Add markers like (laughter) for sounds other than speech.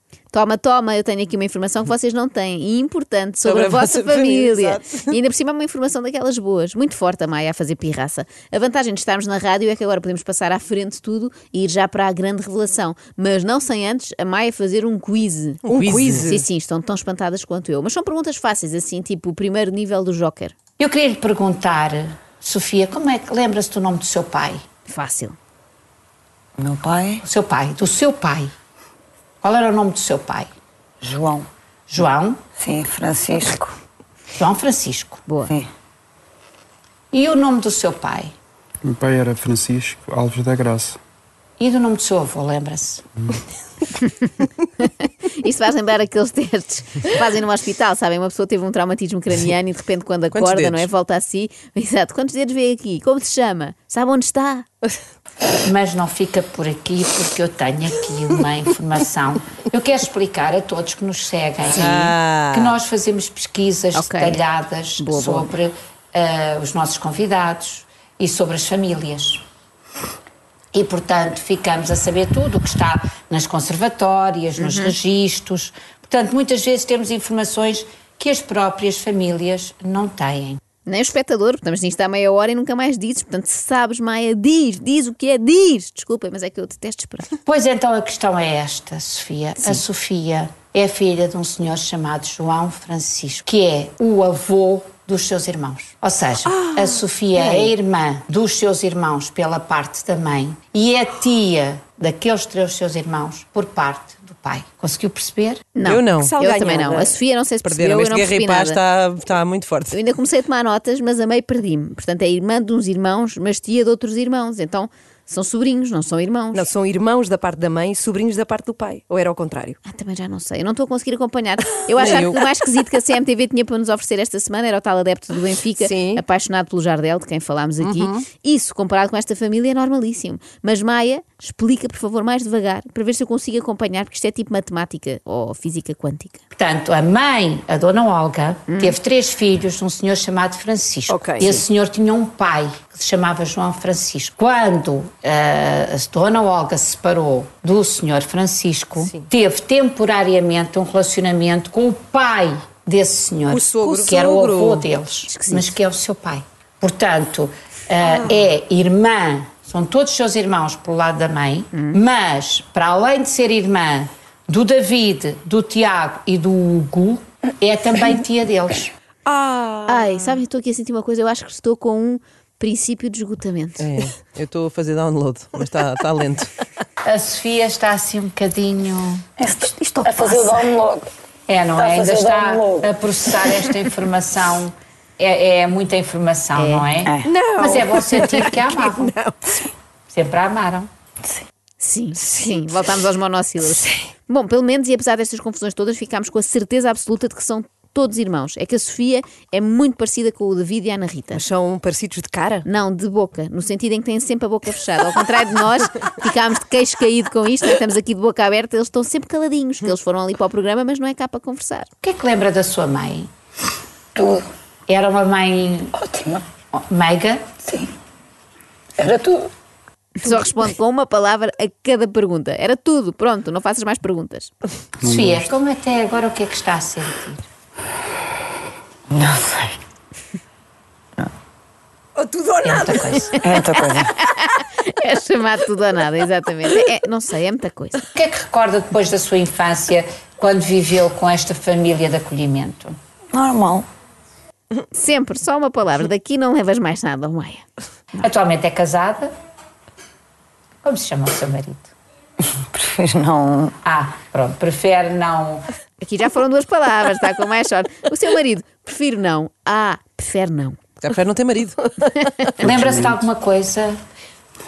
Toma, toma, eu tenho aqui uma informação que vocês não têm e importante sobre, a vossa família. e ainda por cima é uma informação daquelas boas. Muito forte a Maia a fazer pirraça. A vantagem de estarmos na rádio é que agora podemos passar à frente de tudo e ir já para a grande revelação. Mas não sem antes a Maia fazer um quiz. Um quiz? Sim, sim, estão tão espantadas quanto eu. Mas são perguntas fáceis, assim, tipo o primeiro nível do Joker. Eu queria lhe perguntar, Sofia, como é que lembra-se do nome do seu pai? Fácil. Meu pai, Do seu pai, do seu pai. Qual era o nome do seu pai? João. João? Sim, Francisco. João Francisco. Boa. Sim. E o nome do seu pai? Meu pai era Francisco Alves da Graça. E do nome do seu avô, lembra-se? Isto faz lembrar aqueles testes que fazem no hospital, sabem? Uma pessoa teve um traumatismo craniano e de repente, quando Quantos acorda, não é? dedos? Volta a si. (laughs) Exato. Quantos dedos vê aqui? Como se chama? Sabe onde está? Mas não fica por aqui porque eu tenho aqui uma informação. Eu quero explicar a todos que nos seguem Ah. que nós fazemos pesquisas Ok. detalhadas Boa, boa. sobre ah, os nossos convidados e sobre as famílias. E, portanto, ficamos a saber tudo o que está nas conservatórias, nos Uhum. registros. Portanto, muitas vezes temos informações que as próprias famílias não têm. Nem o espectador, estamos nisto há meia hora e nunca mais dizes. Portanto, se sabes, Maia, diz, diz o que é, diz. Desculpem, mas é que eu detesto esperar. Pois então a questão é esta, Sofia. A Sofia é filha de um senhor chamado João Francisco, que é o avô dos seus irmãos. Ou seja, a Sofia é irmã dos seus irmãos pela parte da mãe e é tia daqueles três seus irmãos por parte do pai. Conseguiu perceber? Não, Eu não. Que salganhada. Eu também não. A Sofia, não sei se percebeu, Perderam eu este não guerra percebi e paz, nada. está, está muito Eu forte. ainda comecei a tomar notas, mas a meio perdi-me. Portanto, é irmã de uns irmãos, mas tia de outros irmãos. Então, são sobrinhos, não são irmãos. Não, são irmãos da parte da mãe, sobrinhos da parte do pai. Ou era ao contrário? Ah, também já não sei. Eu não estou a conseguir acompanhar. Eu achava que eu. o mais esquisito que a CMTV tinha para nos oferecer esta semana era o tal adepto do Benfica, Sim. apaixonado pelo Jardel, de quem falámos aqui. Uhum. Isso, comparado com esta família, é normalíssimo. Mas Maia, explica, por favor, mais devagar, para ver se eu consigo acompanhar, porque isto é tipo matemática ou física quântica. Portanto, a mãe, a dona Olga, teve três filhos de um senhor chamado Francisco. Ok. E esse senhor tinha um pai que se chamava João Francisco. Quando eh, a dona Olga se separou do senhor Francisco, teve temporariamente um relacionamento com o pai desse senhor, O sogro. que era o Sogro. avô deles, mas que ah, é o seu pai. Portanto, eh, é irmã são todos seus irmãos pelo lado da mãe, mas para além de ser irmã do David, do Tiago e do Hugo, é também tia deles. Ai, sabem, estou aqui a sentir uma coisa, eu acho que estou com um princípio de esgotamento. É, eu estou a fazer download, mas está (laughs) tá lento. A Sofia está assim um bocadinho. Isto, isto a fazer o download. É, não Está a é? Ainda fazer um está download. a processar esta informação. É, é muita informação, não é? É. Não. Mas é bom sentir que a (laughs) (laughs) amavam. Sempre a amaram. Sim, sim, voltámos aos monossílabos. Bom, pelo menos, e apesar destas confusões todas, ficámos com a certeza absoluta de que são todos irmãos. É que a Sofia é muito parecida com o David e a Ana Rita. Mas são parecidos de cara? Não, de boca, no sentido em que têm sempre a boca fechada. Ao contrário de nós, ficámos de queixo caído com isto, nós estamos aqui de boca aberta, eles estão sempre caladinhos, que eles foram ali para o programa, mas não é cá para conversar. O que é que lembra da sua mãe? Tudo. Era uma mãe Ótimo. Oh, meiga? Sim. Era tudo. Só responde com uma palavra a cada pergunta. Era tudo, pronto, não faças mais perguntas. Sofia, como até agora o que é que está a sentir? Não sei. Ou Oh, tudo ou É muita coisa. É muita coisa. É chamar tudo ou nada, exatamente. É- não sei, é muita coisa. O que é que recorda depois da sua infância, quando viveu com esta família de acolhimento? (laughs) Normal. Sempre, só uma palavra. Daqui não levas mais nada, Maia. Atualmente é casada? Como se chama o seu marido? Prefiro não. Ah, pronto, prefere não. Aqui já foram duas palavras, está com mais sorte. O seu marido, prefiro não. Ah, prefere não. Já prefere não ter marido. Lembra-se de alguma coisa?